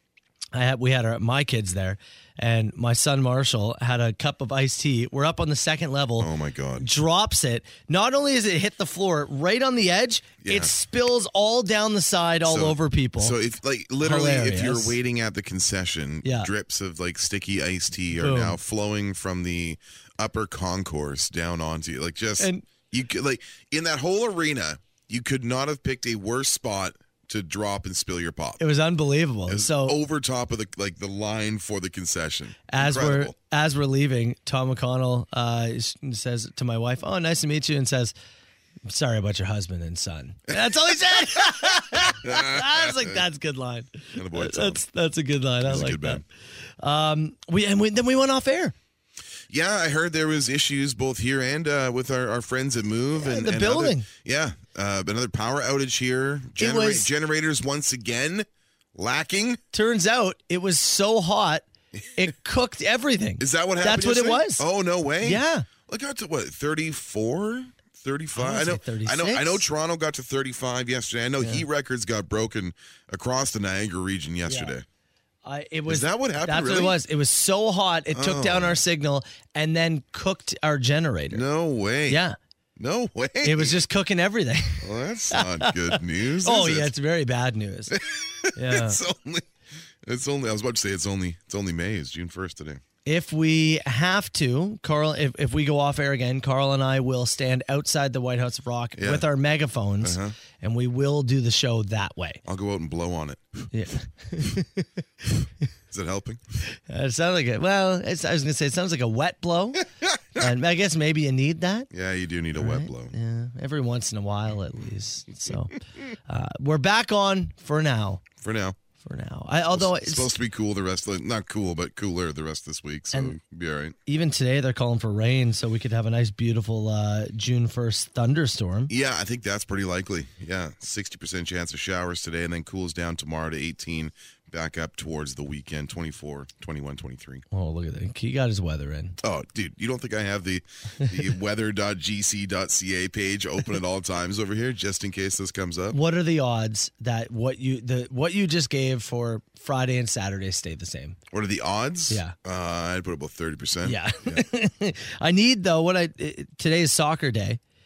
i had we had our, my kids there and my son marshall had a cup of iced tea we're up on the second level Oh my God. drops it not only does it hit the floor right on the edge Yeah. it spills all down the side all So- over people So if like literally if you're Hilarious. waiting at the concession, Yeah. drips of like sticky iced tea are Boom. now flowing from the upper concourse down onto you. Like just And- you could like in that whole arena, you could not have picked a worse spot to drop and spill your pop. it was unbelievable It was so over top of the like the line for the concession. as Incredible. we're as we're leaving, Tom McConnell uh, s- says to my wife, "Oh, nice to meet you," and says, "I'm "Sorry about your husband and son." And that's all he said. I was like, "That's a good line. Atta boy, Tom. that's that's a good line. I He's a like good that." man. We and we, then we went off air. Yeah, I heard there was issues both here and uh, with our, our friends at Move and the and other- building. yeah, uh, another power outage here. Genera- was- generators once again lacking. Turns out it was so hot, it cooked everything. Is that what happened? That's what it yesterday? was. Oh no way! Yeah. it got to what 34, 35? I I, know, wanna say I know, I know. 36. Toronto got to thirty five yesterday. I know heat records got broken across the Niagara region yesterday. I, it was that what happened, That's what really? Oh. it was. It was so hot, it took down our signal and then cooked our generator. No way! Yeah, no way! it was just cooking everything. Well, that's not good news. Oh is yeah, it? it's very bad news. Yeah. it's only it's only I was about to say it's only it's only May, it's June first today. if we have to, Carl, if, if we go off air again, Carl and I will stand outside the White House of Rock Yeah. Uh-huh. with our megaphones and we will do the show that way. I'll go out and blow on it. Yeah. Is it helping? It sounds like a well, it's, I was gonna say it sounds like a wet blow. and I guess maybe you need that. Yeah, you do need a wet blow. Yeah, every once in a while at least. So uh, we're back on for now. For now. For now. I although it's it's, supposed to be cool the rest of the, not cool, but cooler the rest of this week. So And- be all right. even today they're calling for rain, so we could have a nice beautiful uh, June first thunderstorm. Yeah, I think that's pretty likely. Yeah. Sixty percent chance of showers today and then cools down tomorrow to eighteen, back up towards the weekend, 24, 21, 23. Oh, look at that. He got his weather in. Oh, dude, you don't think I have the the weather.gc.ca page open at all times over here just in case this comes up? What are the odds that what you the what you just gave for Friday and Saturday stay the same? What are the odds? Yeah. Uh, I'd put about 30%. Yeah. I need though what I it- today is soccer day.